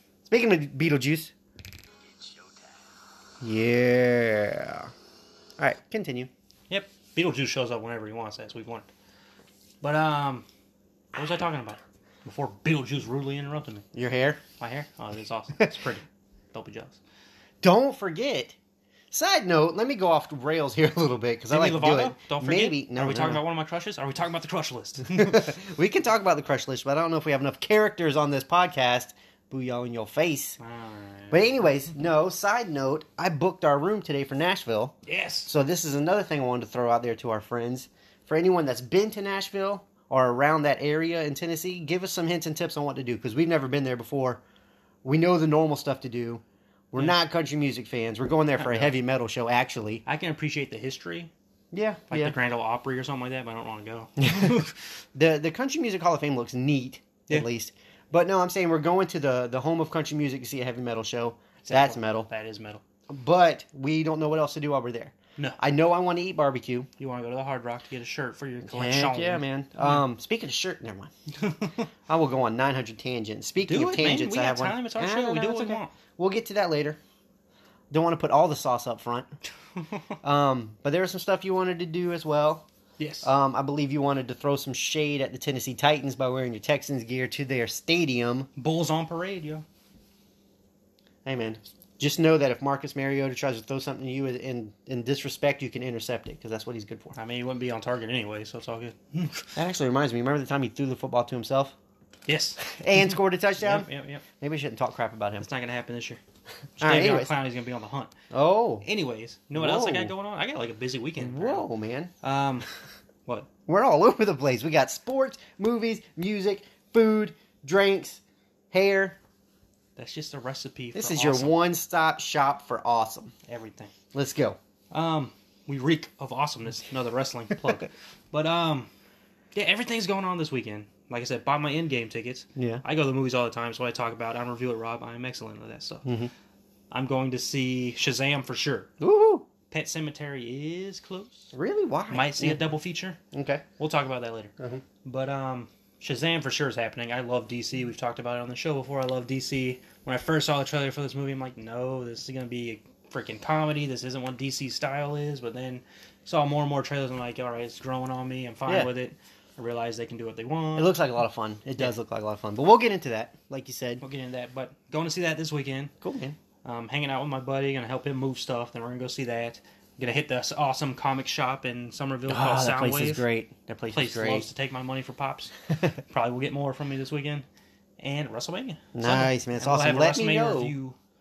Speaking of Beetlejuice, Yeah. All right, continue. Yep. Beetlejuice shows up whenever he wants, as we've learned. But um, what was I talking about? Before Beetlejuice rudely interrupted me. Your hair. My hair? Oh, it's awesome. It's pretty. Don't be jealous. Don't forget. Side note, let me go off rails here a little bit because I like Demi to do Lovato? it. Don't forget. Maybe no. Are we no, talking no. about one of my crushes? Are we talking about the crush list? we can talk about the crush list, but I don't know if we have enough characters on this podcast. Booyah in your face. Alright. But anyways, no. Side note, I booked our room today for Nashville. Yes. So this is another thing I wanted to throw out there to our friends. For anyone that's been to Nashville or around that area in Tennessee, give us some hints and tips on what to do because we've never been there before. We know the normal stuff to do. We're not country music fans. We're going there for a heavy metal show, actually. I can appreciate the history, Yeah, like yeah. the Grand Ole Opry or something like that, but I don't want to go. the the Country Music Hall of Fame looks neat, Yeah. at least. But no, I'm saying we're going to the the home of country music to see a heavy metal show. That's metal. that is metal. But we don't know what else to do while we're there. No. I know I want to eat barbecue. You want to go to the Hard Rock to get a shirt for your collection. Heck yeah, man. Mm. Um, speaking of shirt, never mind. I will go on 900 tangents. Speaking Do of it, man. tangents, We I got have one. time. It's our Ah, show. no, We no, do it's what we want. We'll get to that later. Don't want to put all the sauce up front. Um, but there was some stuff you wanted to do as well. yes. Um, I believe you wanted to throw some shade at the Tennessee Titans by wearing your Texans gear to their stadium. Bulls on parade, yo. Hey, man. Just know that if Marcus Mariota tries to throw something to you in, in, in disrespect, you can intercept it because that's what he's good for. I mean, he wouldn't be on target anyway, so it's all good. That actually reminds me. Remember the time he threw the football to himself yes. and scored a touchdown? Yep, yep, yep. Maybe I shouldn't talk crap about him. It's not going to happen this year. All right, David anyways. Clowney's going to be on the hunt. Oh, Anyways, you know what else I Whoa. got going on? I got like a busy weekend. whoa, man. Um, what? We're all over the place. We got sports, movies, music, food, drinks, hair. That's just a recipe. This for is awesome. your one stop shop for awesome. everything. Let's go. Um, we reek of awesomeness. Another wrestling plug, but um, yeah, everything's going on this weekend. Like I said, buy my end game tickets. Yeah. I go to the movies all the time, so I talk about. it. I'm review it, Rob. I'm excellent at that stuff. Mm-hmm. I'm going to see Shazam for sure. Woohoo! Pet Cemetery is close. Really? Why? Might see a double feature. Okay. We'll talk about that later. Uh-huh. But um, Shazam for sure is happening. I love DC. We've talked about it on the show before. I love DC. When I first saw the trailer for this movie, I'm like, no, this is gonna be a freaking comedy. This isn't what DC style is. But then saw more and more trailers. and I'm like, all right, it's growing on me. I'm fine Yeah. with it. I realize they can do what they It want. looks like a lot of fun. It does look like a lot of fun. But we'll get into that, like you said. we'll get into that. But going to see that this weekend. Cool, man. Um, hanging out with my buddy. Gonna help him move stuff. Then we're gonna go see that. Gonna hit this awesome comic shop in Somerville called Oh, that Soundwave. place is great. That place, place is great. loves to take my money for pops. Probably will get more from me this weekend. And WrestleMania. Nice, man. It's And we'll awesome. have a Let me WrestleMania know. review